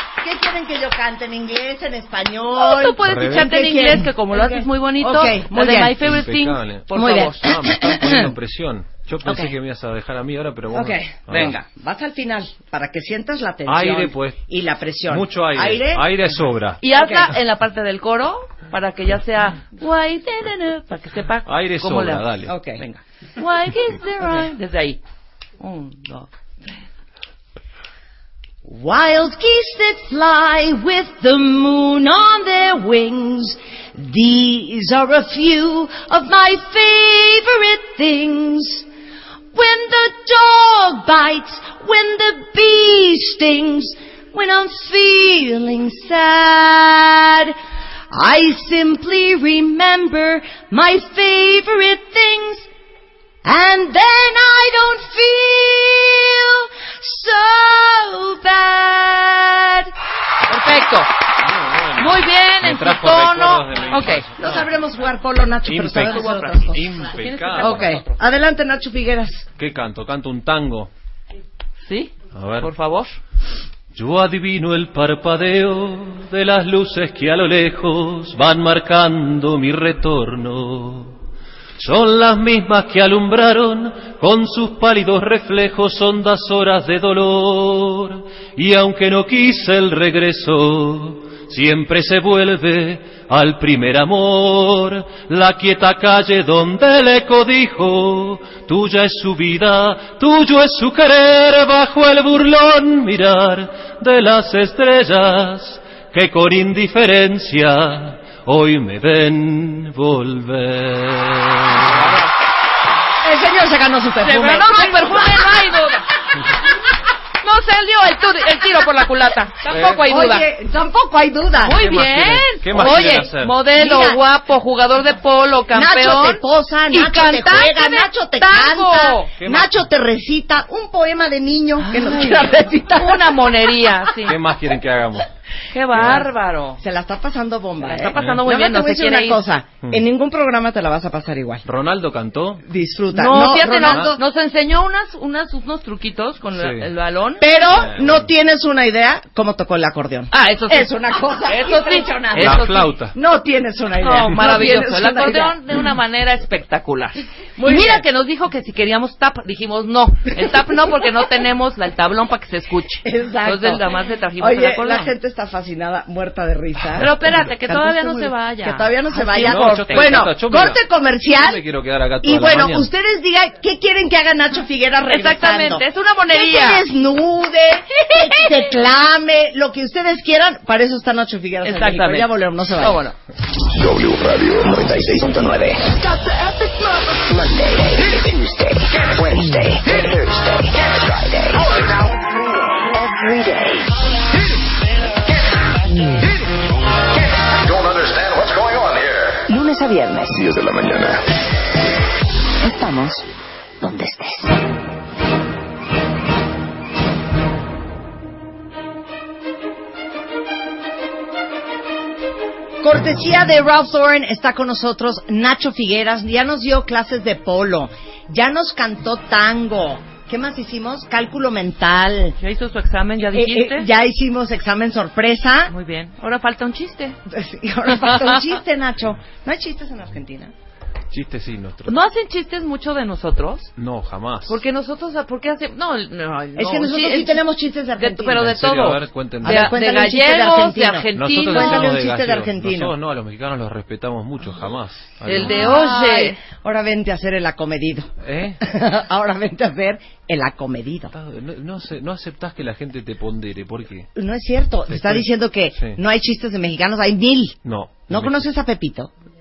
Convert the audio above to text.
¿Qué quieren que yo cante? ¿En inglés? ¿En Oh, español? tú puedes echarte en ¿Qué inglés, quieren? que como lo haces muy bonito, Ok, la muy de bien. My Favorite Thing, por Muy favor. Ah, me están poniendo presión. Yo pensé Ok. que me ibas a dejar a mí ahora, pero bueno. Ok, venga, vas al final para que sientas la tensión Aire, pues. y la presión. Mucho aire. Aire. Aire sobra. Y hazla Ok. en la parte del coro, para que ya sea, para que sepa Aire cómo sobra, le dale. Ok. Venga. Why is? Desde ahí. Un, dos. Wild geese that fly with the moon on their wings. These are a few of my favorite things. When the dog bites, when the bee stings, when I'm feeling sad, I simply remember my favorite things and then I don't feel so bad. Perfecto. Muy bien, en tu trajo tono. Ok. No sabremos jugar polo, Nacho, pero sabemos otras cosas. Impecable. Ok, adelante, Nacho Figueras. ¿Qué canto? Canto un tango. ¿Sí? A ver. Por favor. Yo adivino el parpadeo de las luces que a lo lejos van marcando mi retorno. Son las mismas que alumbraron con sus pálidos reflejos hondas horas de dolor. Y aunque no quise el regreso, siempre se vuelve al primer amor. La quieta calle donde el eco dijo, tuya es su vida, tuyo es su querer, bajo el burlón mirar de las estrellas que con indiferencia hoy me ven volver. El señor se ganó su Se perfume. ganó su perfume, no hay duda. No salió el, tu- el tiro por la culata. Tampoco hay duda. Oye, tampoco hay duda. Muy ¿Qué más bien. quieren? ¿Qué más Oye, hacer? modelo, Mira. guapo, jugador de polo, campeón. Nacho te posa, y Nacho te juega, Nacho te tango. canta. Nacho te recita un poema de niño que nos quiera recitar. Una monería, sí. ¿Qué más quieren que hagamos? Qué bárbaro. Se la está pasando bomba. Se la ¿eh? está pasando muy Nada más bien, te no voy a decir una ir. cosa. Mm. En ningún programa te la vas a pasar igual. ¿Ronaldo cantó? Disfruta. No, fíjate, no, Ronaldo, nos enseñó unas, unas, unos truquitos con la- Sí. el balón. Pero Eh, no tienes una idea cómo tocó el acordeón. Ah, eso sí. Es una cosa Eso sí. La flauta. No tienes una idea. No, maravilloso. El acordeón idea. de una manera espectacular. Muy mira bien. que nos dijo que si queríamos tap, dijimos no. El tap no porque no tenemos la- el tablón para que se escuche. Exacto. Entonces nada más le trajimos el Oye, acordeón. la gente está fascinada, muerta de risa. Pero espérate, que todavía no se vaya. Que todavía no se Ay, vaya. sí, No, yo te- bueno, yo corte Yo comercial. me quiero quedar acá toda Y bueno, ustedes digan qué quieren que haga Nacho Figueras regresando. Exactamente, es una monería. Que se desnude, que declame, lo que ustedes quieran. Para eso está Nacho Figueras en Exactamente. México. Ya volvemos, no se. Cómo no. W Radio 96.9. viernes. 10 de la mañana. Estamos donde estés. Cortesía de Ralph Lauren está con nosotros Nacho Figueras. Ya nos dio clases de polo. Ya nos cantó tango. ¿Qué más hicimos? Cálculo mental. ¿Ya hizo su examen? ¿Ya Eh, dijiste? eh, ya hicimos examen sorpresa. Muy bien. Ahora falta un chiste. Ahora falta un chiste, Nacho. ¿No hay chistes en Argentina? Chistes sí, nuestros. ¿No hacen chistes mucho de nosotros? No, jamás. Porque nosotros, ¿por qué hacen? No, no, Es que nosotros sí, sí tenemos chistes de de- Argentina. pero de ¿En serio? todo. A ver, cuéntenme. A De, ver, de cuéntale un chiste de gallegos, de argentino. argentinos. Nosotros un de chiste de gallegos. argentino. Nosotros no, a los mexicanos los respetamos mucho, jamás. El de Oye. Ay, ahora vente a hacer el acomedido. ¿Eh? ahora vente a hacer el acomedido. No, no, no aceptás que la gente te pondere, ¿por qué? No es cierto. Te está Estoy- diciendo que Sí. no hay chistes de mexicanos, hay mil. No. ¿No Me- conoces a Pepito?